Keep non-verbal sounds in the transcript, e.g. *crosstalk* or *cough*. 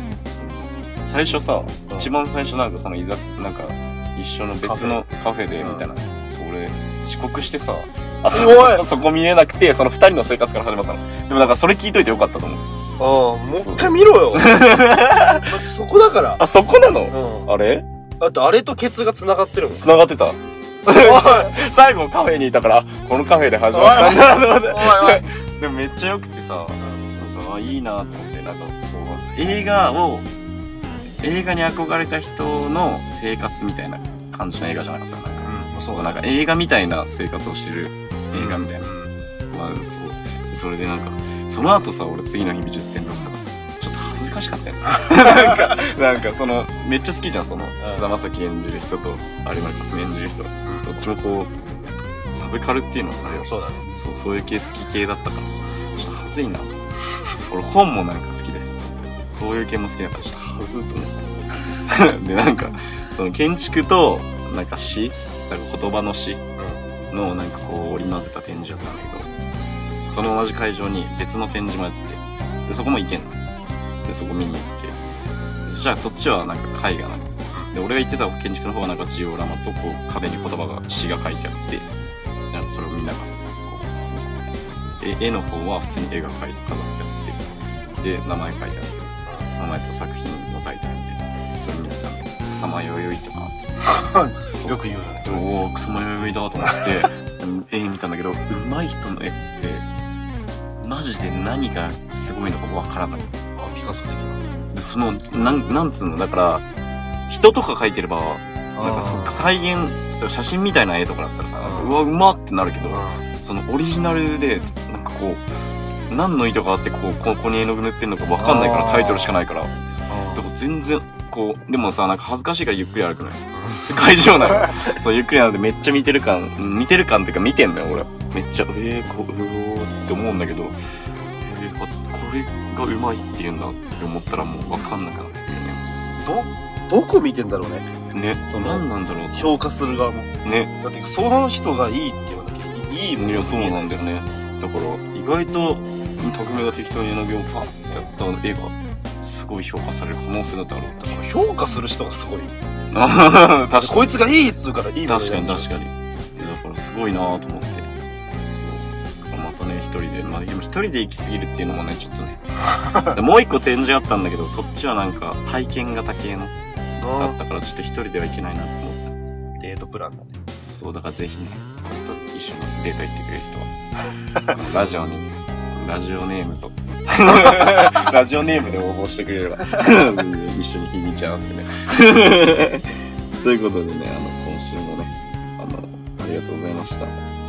その最初さ一番最初なんかそのいざなんか一緒の別のカフェでうんみたいな、それ遅刻してさあそおいこ *laughs* そこそこ見れなくてその二人の生活から始まったのでもだからそれ聞いといてよかったと思うああ、もう一回見ろよ。マジそこだから。あそこなの *laughs* うん。あれだってあれとケツが繋がってるもん。繋がってたおいおい *laughs* 最後カフェにいたからあこのカフェで始まったんだと思っておい。でもめっちゃ良くてさ、なんかあいいなと思ってなんかこう映画を映画に憧れた人の生活みたいな感じの映画じゃなかったなんかうん、そうだなんか映画みたいな生活をしてる映画みたいな、うんまあ、そうそれでなんかその後さ俺次の日美術展とかだからさちょっと恥ずかしかった *laughs* よねなんかなんかそのめっちゃ好きじゃんその菅田将暉演じる人と有村架純演じる人どっちもこうサブカルっていうのかなあれはそうだね。そう、そういう系好き系だったから、ちょっとはずいな。俺本もなんか好きです。そういう系も好きだから、ちょっとはずいと思って。で、 *laughs* なんか、その建築と、なんか詩、なんか言葉の詩の、なんかこう、織り交ぜた展示だったんだけど、その同じ会場に別の展示もやってて、で、そこも行けんの。で、そこ見に行って。でそしたらそっちはなんか絵画なの。で、俺が行ってた建築の方はなんかジオラマと、こう、壁に言葉が、詩が書いてあって、なんかそれを見ながら、え絵の方は普通に絵が描いただけあってで名前書いてある名前と作品のタイトルみたいなそれ見に来たんだけど草間弥生と *laughs* かあってそうよく言うよね。でもおー草間弥生だと思 *laughs* ってうん絵見たんだけど上手い人の絵ってマジで何がすごいのかわからないあ、ピカソ的な。でそのなんなんつうのだから人とか描いてればああーなんかそ再現とか写真みたいな絵とかだったらさなんかうんうわうまってなるけどうそのオリジナルでなんかこう何の意図があってこうここに絵の具塗ってるのかわかんないからあータイトルしかないからでも全然こうでもさなんか恥ずかしいからゆっくり歩くのよで会場内 *laughs* そうゆっくりなのでめっちゃ見てる感うん見てる感っていうか見てんのよ俺めっちゃえー、こううおーって思うんだけど、えー、ここれがうまいっていうんだって思ったらもう分かんなくなってくるど、どこ見てんだろうね。ねねその何なんだろう評価する側も。ねだって、その人がいいって言わなきゃいい。いいもんいやそうなんだよねだから意外と匠が適当に絵の具をファンってやった絵がすごい評価される可能性だってあるだから評価する人がすごい。 *laughs* 確かにこいつがいいっつうからいいもの確かに確かかにでだからすごいなと思ってそうだからまたね一人でまあでも一人で行き過ぎるっていうのもねちょっとねでもう一個展示あったんだけどそっちはなんか体験型系のに。だったからちょっと一人では行けないなと思っデートプランだね。てそうだからぜひね俺と一緒にデート行ってくれる人はこのラジオにラジオネームと *laughs* ラジオネームで応募してくれれば *laughs* 一緒に日にち合わせてね *laughs* ということでねあの今週もねあのありがとうございました、